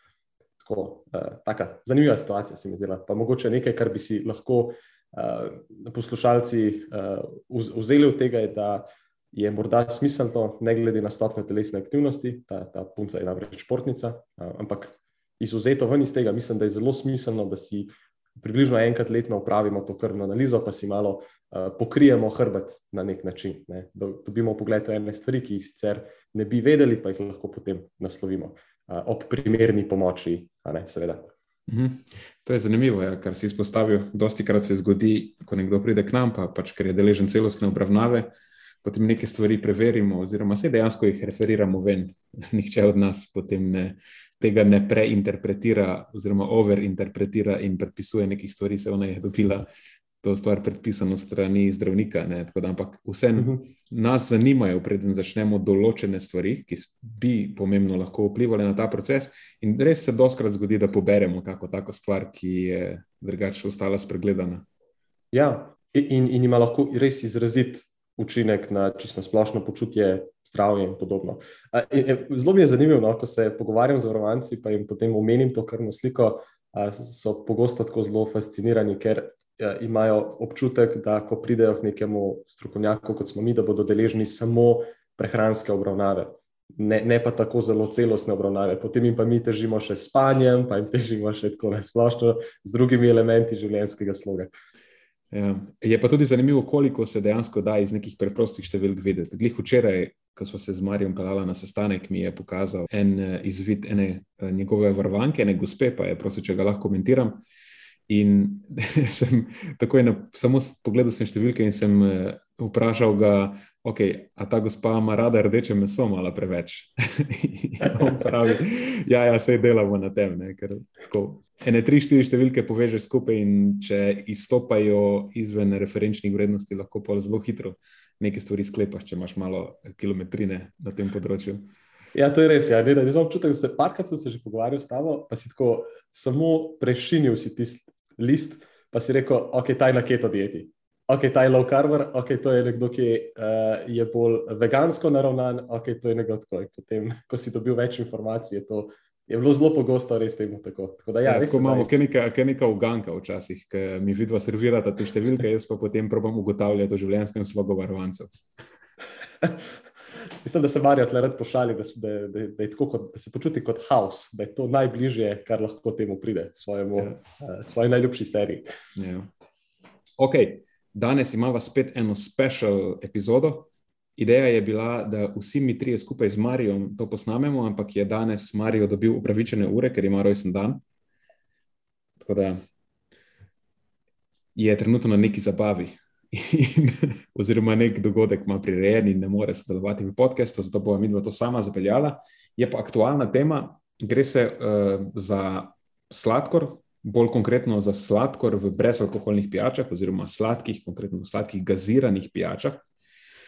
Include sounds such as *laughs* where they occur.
Tako, uh, taka zanimiva situacija se mi zdela, pa mogoče nekaj, kar bi si lahko poslušalci uh, vzeli od tega, da je morda smiselno, ne glede na stopnjo telesne aktivnosti, ta, ta punca je namreč športnica, uh, ampak izuzeto ven iz tega, mislim, da je zelo smiselno, da si približno enkrat letno upravimo to krvno analizo, pa si malo uh, pokrijemo hrbet na nek način. Ne? Dobimo pogled v ene stvari, ki jih sicer ne bi vedeli, pa jih lahko potem naslovimo uh, ob primerni pomoči, ne seveda. Mhm. To je zanimivo, ja, kar si izpostavil. Dosti krat se zgodi, ko nekdo pride k nam, pa pač, ker je deležen celostne obravnave, potem neke stvari preverimo, oziroma se dejansko jih referiramo ven. *laughs* Nihče od nas potem ne, tega ne preinterpretira, oziroma overinterpretira in predpisuje nekih stvari, se ona je dobila to stvar predpisano strani zdravnika. Da, ampak vse uh mhm. -huh. nas zanimajo, preden začnemo določene stvari, ki bi pomembno lahko vplivali na ta proces. In res se doskrat zgodi, da poberemo kako tako stvar, ki je drugače ostala spregledana. Ja, in, in ima lahko res izrazit učinek na čisto splošno počutje, zdravje in podobno. Zelo mi je zanimivo, no, ko se pogovarjam z varovanci, pa jim potem omenim to krvno sliko, so pogosto tako zelo fascinirani, ker imajo občutek, da ko pridejo k nekemu strokovnjaku, kot smo mi, da bodo deležni samo prehranske obravnave. Ne, ne pa tako zelo celostne obravnave, potem jim pa mi težimo še s spanjem, pa jim težimo še tako nasplošno z drugimi elementi življenjskega sloga. Ja. Je pa tudi zanimivo, koliko se dejansko da iz nekih preprostih številk videti. Glih včeraj, ko smo se z Marijo pelali na sestanek, mi je pokazal en uh, izvid ene uh, njegove varovanke, ene gospe, pa je prosil, če ga lahko komentiram. In *laughs* sem takoj na, samo pogledal sem številke in sem uh, vprašal ga, okay, a ta gospa ima rada rdeče meso, malo preveč. *laughs* on pravi, ja, ja, se delamo na tem, ne, ker tako ene tri, štiri številke povežeš skupaj, in če izstopajo izven referenčnih vrednosti, lahko pa zelo hitro nekaj stvari sklepaš, če imaš malo kilometrine na tem področju. Ja, to je res. Ja. Zdaj imam občutek, da se parkrat sem se že pogovarjal s tabo, pa si tako samo prešinil si tisti list, pa si rekel, ok, taj na keto dieti. Ok, ta je low carver, ok, to je nekdo, ki uh, je bolj vegansko naravnan, ok, to je nekdo tako. Potem, ko si dobil več informacij, je to je bilo zelo pogosto res temu tako. tako, da, ja, ja, tako imamo kaj neka uganka včasih, ki mi vidva servirata te številke, jaz pa potem probam ugotavljati o življenjskem slogu varovancev. *laughs* Mislim, da se Marijo tle rad pošali, da, da, da, da, kot, da se počuti kot haus, da je to najbližje, kar lahko temu pride, svojemu, ja. uh, svoji najljubši seriji. Ja. Ok, danes imamo spet eno special epizodo. Ideja je bila, da vsi mi trije skupaj z Marijo to posnamemo, ampak je danes Marijo dobil upravičene ure, ker ima rojsten dan. Tako da je trenutno na neki zabavi, in, *laughs* oziroma nek dogodek ima prirejen in ne more sodelovati v podkastu, zato bo mi to sama zapeljala. Je pa aktualna tema, gre se uh, za sladkor, bolj konkretno za sladkor v brezalkoholnih pijačah, oziroma sladkih, konkretno sladkih gaziranih pijačah